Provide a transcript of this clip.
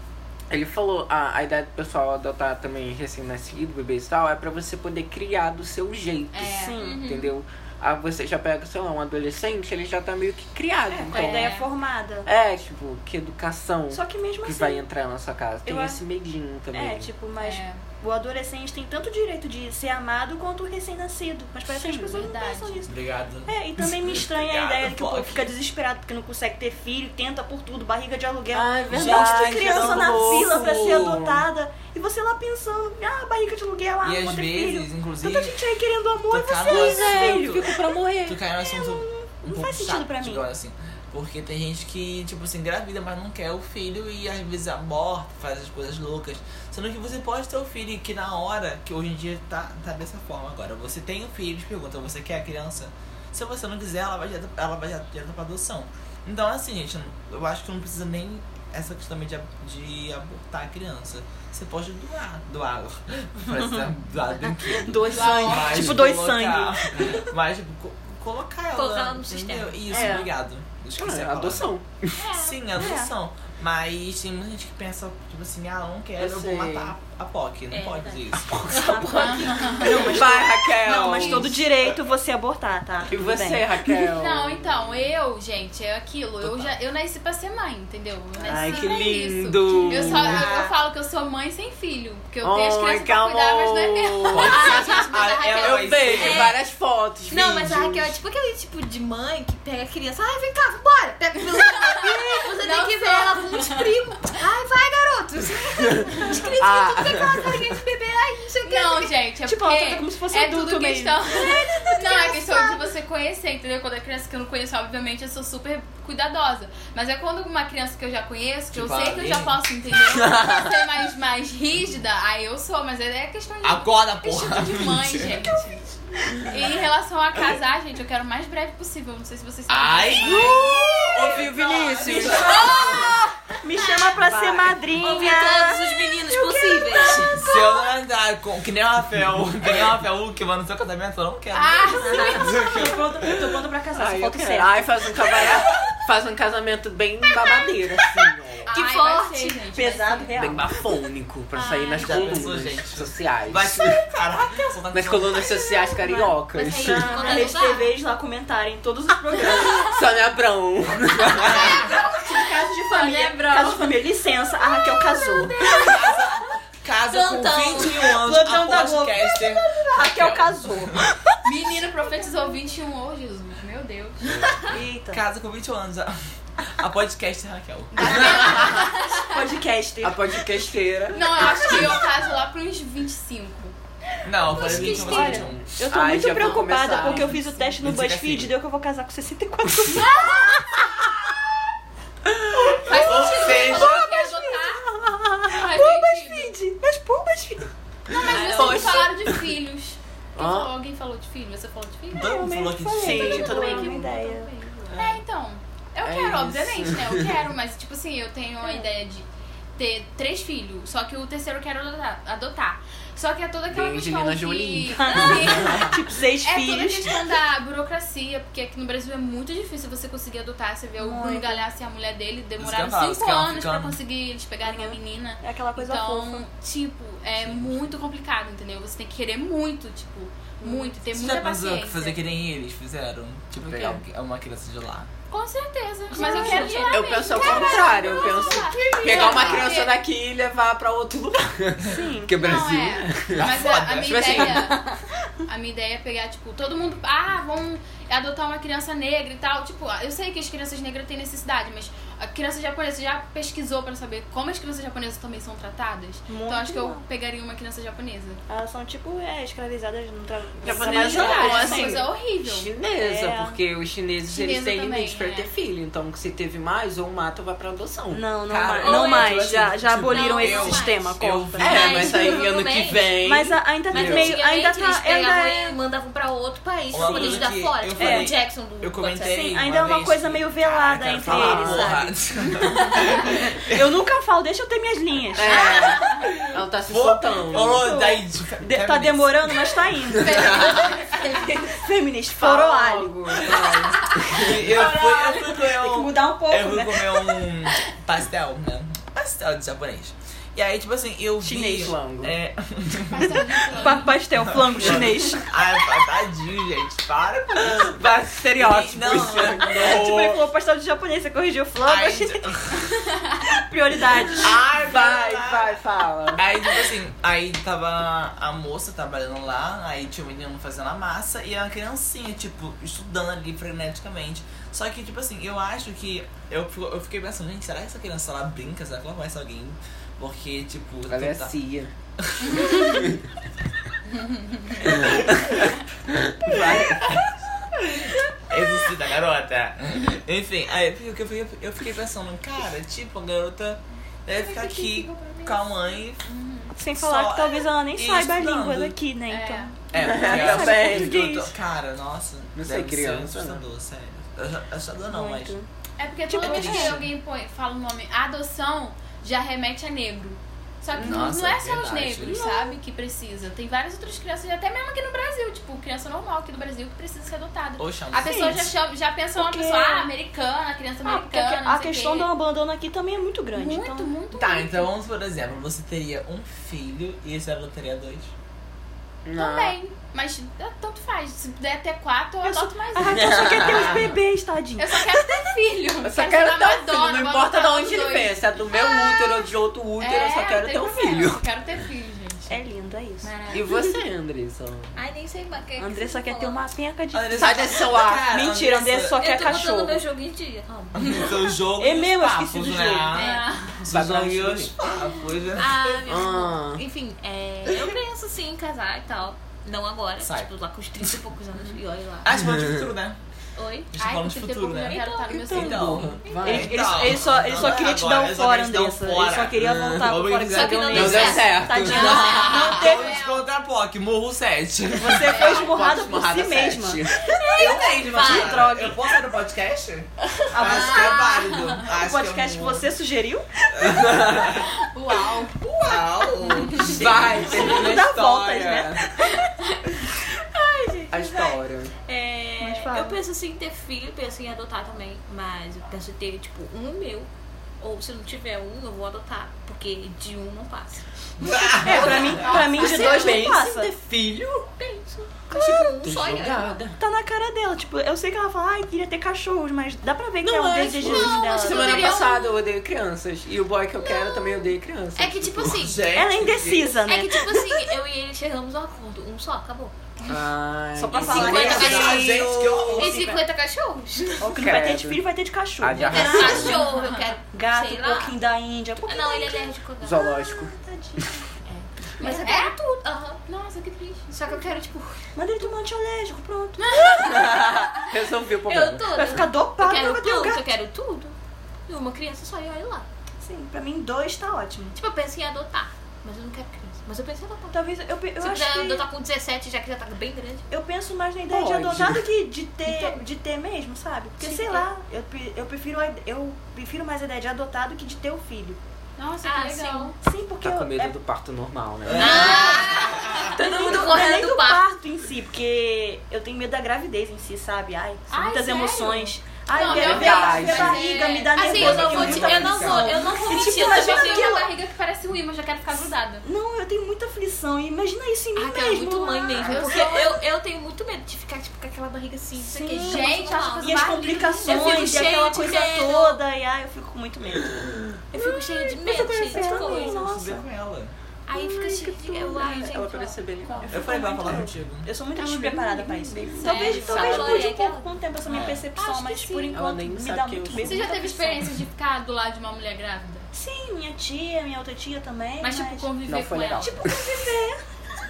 ele falou, a, a ideia do pessoal adotar também recém-nascido, bebês e tal, é pra você poder criar do seu jeito. É. Sim. Entendeu? Aí você já pega, sei lá, um adolescente, ele já tá meio que criado. É, com a então, ideia formada. é, tipo, que educação Só que mesmo que assim. vai entrar na sua casa. Tem eu esse medinho também. É, tipo, mas É. o adolescente tem tanto direito de ser amado quanto o recém-nascido. Mas parece que Sim, as pessoas verdade. não pensam nisso. Obrigado. É, e também me estranha a Obrigado, ideia de que o povo Bob. fica desesperado porque não consegue ter filho, tenta por tudo, barriga de aluguel. Ah, é Um verdade, é monte de criança que na louco. fila pra ser adotada. E você lá pensando, ah, barriga de aluguel, ah, E vou às ter filho. vezes, inclusive, Tanta gente aí querendo amor e tocar você no aí, assunto. filho. pra morrer. Tu caiu no assunto. um não pouco faz sentido chato, pra mim. digamos assim. Porque tem gente que, tipo assim, engravida, mas não quer o filho e às vezes aborta, faz as coisas loucas. Sendo que você pode ter o filho e que na hora, que hoje em dia tá, tá dessa forma agora. Você tem o filho, te pergunta, você quer a criança? Se você não quiser, ela vai direto, ela vai direto pra adoção. Então, assim, gente, eu acho que não precisa nem essa questão de, ab- de abortar a criança. Você pode doar, doar, precisa doar brinquedo. Dois sangue. Mas Tipo, dois colocar- Mas tipo, co- colocar ela. Colocar ela no entendeu? sistema. Isso, É. obrigado. Esqueci a Ah, palavra. adoção. Sim, adoção. Mas tem muita gente que pensa, tipo assim, ah, eu não quero, Eu eu, vou sei. matar a POC, não É, pode dizer isso. Vai, Raquel. Não, mas todo direito você abortar, tá? É E Tudo você, bem. Raquel? Não, então, eu, gente, é aquilo. Eu, já, eu nasci pra ser mãe, entendeu? Eu nasci Ai, que pra lindo. Isso. Eu, só, eu, eu falo que eu sou mãe sem filho. Porque eu tenho as Ai, crianças que pra cuidar, mas não é meu. amor. Ah, gente, mas a Ah, Raquel- ela vai Eu vejo É. ser- várias fotos. Não, mas a vídeos. Raquel é tipo aquele tipo de mãe que pega a criança. Ai, vem cá, vambora. Pega pelo cabelo. Você tem Não que ver sou. ela com os primos. Ai, vai, garoto. Os crianças Ah. tudo tem aquela carinha de bebê. Ai, não sei o que. Não, gente, é Tipo, ela porque trata como se fosse é adulto tudo mesmo. questão. não, é questão de você conhecer, entendeu? Quando é criança que eu não conheço, obviamente eu sou super cuidadosa. Mas é quando uma criança que eu já conheço, que eu Tipo sei a que eu já Aline. posso entender, ser mais, mais rígida, aí eu sou, mas é questão de. Agora, porra! Estilo tipo de mãe, gente. E em relação a casar, gente, eu quero o mais breve possível. Não sei se vocês sabem. Ai! Ouviu, Vinícius? Me chama pra ser Ouvir madrinha. todos os meninos possíveis. Se eu não andar com, que nem o Rafael, que nem o Rafael Luke, mano, no seu casamento, eu não quero. Ah, Tô pronta, eu tô pronta pra casar, Ai, só eu falta o quero. certo. Ai, faz um casamento, faz um casamento bem babadeiro, assim, ó. Que ai, forte. vai ser, gente. Pesado, real. Bem bafônico, pra Ai. sair nas Já colunas pensou, gente? sociais. Vai se. Caraca, só tá Nas colunas sociais cariocas. Mas aí- Na Rede TVs lá comentarem todos os programas. Sônia Abrão. Caso de família. Lembra? Caso de família, licença, a Raquel casou. Casa com Plantão. 21 anos, Plantão da a Globo. podcaster. Raquel casou. Menino profetizou 21 hoje, Jesus. Meu Deus. Eita. Casa com 21 anos, a, a podcaster Raquel. Podcast. A podcasteira. Não, eu acho que eu caso lá para uns 25. Não, eu falei 21, mas olha, 21. Eu tô Ai, muito já vou preocupada começar. porque eu fiz o teste no Não diga BuzzFeed assim. deu que é eu vou casar com 64 seja- Faz sentido. eu não quero adotar. Faz sentido. BuzzFeed. Mas pô, BuzzFeed. Mas vocês não falaram de filhos. Quem Ah. falou? Alguém falou de filho? Você falou de filho? Todo mundo falou que falei, sim. eu Tudo tô bem dando que uma um- ideia. tudo bem. É, então. Eu É quero, isso. obviamente, né? Eu quero, mas tipo assim, eu tenho É. a ideia de ter três filhos, só que o terceiro eu quero adotar. adotar. Só que é toda aquela Bem, questão Angelina de... Jolie. Não, Tipo, seis É toda a filhos. questão da burocracia, porque aqui no Brasil é muito difícil você conseguir adotar. Você vê o Bruno Muito. Galhaço e a mulher dele demoraram Isso que eu falo, cinco isso que é um anos pra africano. conseguir eles pegarem a menina. É aquela coisa Então, fofa. tipo, é muito complicado, entendeu? Você tem que querer muito, tipo, muito, ter Você muita já pensou paciência. que fazer que nem eles fizeram? Tipo, É. que alguém- uma criança de lá. Com certeza. Mas eu quero de lá Eu mesmo. penso ao Caraca, contrário, eu eu é quero penso de lá. pegar uma Não, criança porque- daqui e levar pra outro lugar. Sim. Porque Não, Brasil. é. Mas a, a minha Tipo assim. ideia. A minha ideia é pegar, tipo, todo mundo. Ah, vamos adotar uma criança negra e tal. Tipo, eu sei que as crianças negras têm necessidade, mas a criança japonesa já pesquisou pra saber como as crianças japonesas também são tratadas. Muito então acho que eu bom. pegaria uma criança japonesa. Elas são tipo é, escravizadas no trabalho. Japonesas Sei lá, Ou essa assim, coisa é horrível. Chinesa, É. porque os chineses eles Chinesa têm também, limite pra é. ter filho. Então, se teve mais, ou mata ou vai pra adoção. Não, não Cara, mais. eu Não acho mais. assim, Já, já tipo, aboliram não, esse eu- sistema. eu- Compra. É, Mas, mas aí ano que provavelmente- vem. Mas a- ainda tá Mas meio. Ainda antigamente eles tá. Ainda pegavam é. e mandavam pra outro país, Uma filhos coisa da que fora, eu tipo falei- o Jackson do Eu comentei. WhatsApp. Sim, ainda é uma vez coisa que- Ah, meio velada Cara, eu entre quero falar eles, uma porra. Eu nunca falo, deixa eu ter minhas linhas. É, ela tá se soltando. Falou daí de- De- tá demorando, mas tá indo. Feminista, fora o alho. Eu fui, eu fui comer Tem que um. mudar um pouco, Eu fui né? comer um pastel, né? Pastel de japonês. E aí, tipo assim, eu vi. Chinês longo. É. Pa- Pastel, flango chinês. Ai, tadinho, gente. Para com isso. Vai, estereótipo. Não, Tipo, ele não. falou pastel de japonês, você corrigiu flango Ai, chinês. Prioridades. Ai, Vai, para. vai, fala. Aí, tipo assim, aí tava a moça trabalhando lá, aí tinha o menino fazendo a massa e a criancinha, tipo, estudando ali freneticamente. Só que, tipo assim, eu acho que. Eu, fico- eu fiquei pensando, gente, será que essa criança lá brinca? Será que ela conhece alguém? Porque, tipo. Ela é tu tá- cia. Vai. Exercício da garota. Enfim, aí eu fiquei, eu fiquei- eu fiquei pensando, cara, tipo, a garota deve é ficar aqui com a mãe. Sem falar Só que talvez ela nem e saiba a estudando. língua daqui, né? É. Então. É, porque Ela ela- sabe eu tô- português. Cara, nossa. Não sei, deve ser criança, né? Assustador, sério. Eu- Assustador não, mas. Muito. É porque Tipo, toda vez que triste. alguém põe, fala o nome adoção, já remete a negro. Só que Nossa, não é só os verdade. negros, sabe, que precisa. Tem várias outras crianças, até mesmo aqui no Brasil, tipo, criança normal aqui do Brasil que precisa ser adotada. Ou chama A pessoa já, chama- já pensa numa Porque- pessoa ah, americana, criança Ah, porque americana. não a sei o questão quê. do abandono aqui também é muito grande. Muito, então, muito. Tá, então vamos, por exemplo, você teria um filho e você teria dois. Não. Também. Mas ah, tanto faz. Se puder ter quatro, eu Eu Ah. só- adoto mais A um. Raquel então só quer ter os bebês, tadinho. Eu só quero ter um filho. Eu só quero ser ter da um filho, Madonna, não vou importa de adotar os onde ele dois. vem. Se é do meu útero ou de outro útero, eu só É, quero não ter um tem problema, filho. Eu quero ter filho, gente. É lindo, é isso. E você, Andressa? Ai, nem sei mais o que é que André só você quer ter falou. uma penca de. Andressa- Sai desse celular. Cara, Mentira, André só Eu quer tô cachorro. botando meu jogo em dia. Amo. Ah. Seu jogo É e os meu, eu esqueci papos, do né? jogo. Ah, Seu jogo e os É. papos, né? Ah, meu Ah. Deus. Enfim, é, eu penso sim em casar e tal. Não agora, Sai. tipo, lá com os 30 e poucos anos. E olha lá. Ah, tipo, de futuro, né? Oi? A gente tá ai, um com falando de 30 e futuro, pouco eu né? quero estar tá no meu Então, segundo. Então, vai. Ele, ele- Então, ele só, ele só não, queria te agora, dar um eles fora, apenas dão Andressa. fora. Ele só queria voltar Vamos pro fora que dizer que deu não nem deu certo. Tadinha. Não teve descontrapoque, morro 7. Você foi Pode esmurrada por esmurrar si da mesma. sete. Eu mesmo, Vai. Droga. Eu posso sair do podcast? Ah, Acho que é válido. Acho O podcast que é um- você sugeriu? Uau. Uau! Vai, termina a Dá história. voltas, né? A história. É, Mas fala. eu penso assim em ter filho, penso em adotar também, mas eu penso em ter, tipo, um meu. Ou se não tiver um, eu vou adotar, porque de um não passa. É, pra mim, pra mim de Você dois não pensa passa. em ter filho? Penso. Mas, tipo, um só e Jogada. Tá na cara dela, tipo, eu sei que ela fala, ai, queria ter cachorros, mas dá pra ver que é um é, desejo tipo, não, dela. mas eu Semana teria um- passada eu odeio crianças. E o boy que eu quero também odeia crianças. É que tipo assim. Gente, Ela é indecisa, É né? que, tipo assim, eu e ele chegamos a um acordo. Um só, acabou. Ai, Só pra e falar. 50 Ai, pessoas. gente, que horror. E 50 cachorros? Eu O que não vai ter de credo. filho, vai ter de cachorro. Ah, de É quero Nossa. cachorro, eu quero. Gato, sei lá. pouquinho da Índia. Ah, pouquinho Não, da ele é Índia. alérgico. a gato. Zoológico. Mas É? eu quero tudo. Aham. Nossa, que triste. Só que eu quero, tipo, Manda ele tomar antialérgico, pronto. Resolvi o problema. eu toda. Vai ficar Eu dopado, quero vai ter um planta, eu gato. quero tudo. E uma criança só e olha lá. Sim, pra mim dois tá ótimo. Tipo, eu penso em adotar, mas eu não quero criança. Mas eu penso em adotar. Talvez, eu, pe- eu Se eu acho quiser que... adotar com 17, já que já tá bem grande. Eu penso mais na ideia Pode. de adotar do que de ter, de ter mesmo, sabe? Porque, Sim. sei lá, eu, pre- eu, prefiro, a- eu prefiro mais a ideia de adotar do que de ter o filho. Nossa, Ah, que legal. sim. Sim, porque... Tá eu- com medo é- do parto normal, né? É. Todo não, mundo não é nem correndo do do bar. parto em si, porque eu tenho medo da gravidez em si, sabe? Ai, são Ai, muitas sério? emoções. Ai, Não, eu quero ver a verdade. minha barriga, me dá Assim, nervoso. eu não tenho vou te- muita eu não vou, eu aflição. não vou E, mentir, tipo, eu assim, Eu imagina já já tenho aquilo. uma barriga que parece um imã, já quero ficar grudada. Não, eu tenho muita aflição. e Imagina isso em mim Ah, mesmo. cara, né? muito mãe mesmo. eu porque sou- eu, eu tenho muito medo de ficar, tipo, com aquela barriga assim. isso aqui, Sim. fica Gente, muito mal. acho que E as Barriga. Eu fico complicações, e cheia aquela de coisa medo. toda. E ai, eu fico com muito medo. Eu fico cheia de mas eu medo, cheia de pensei também, coisa. nossa. Nossa. com ela. Aí fica cheia de. Eu, ai, gente. Ela ó. parecia bem legal. Eu falei pra falar contigo. Eu sou muito Tá despreparada bem, pra isso. bem. Talvez, Sério? talvez mude Sabe, um é que pouco ela- com o tempo essa minha É. percepção, Acho que mas sim. por Ela enquanto nem me sabe dá que eu muito sou. medo. Você já muita teve aflição. experiência de ficar do lado de uma mulher grávida? Sim, minha tia, minha outra tia também. Mas, tipo, conviver Não foi com ela. legal. Tipo,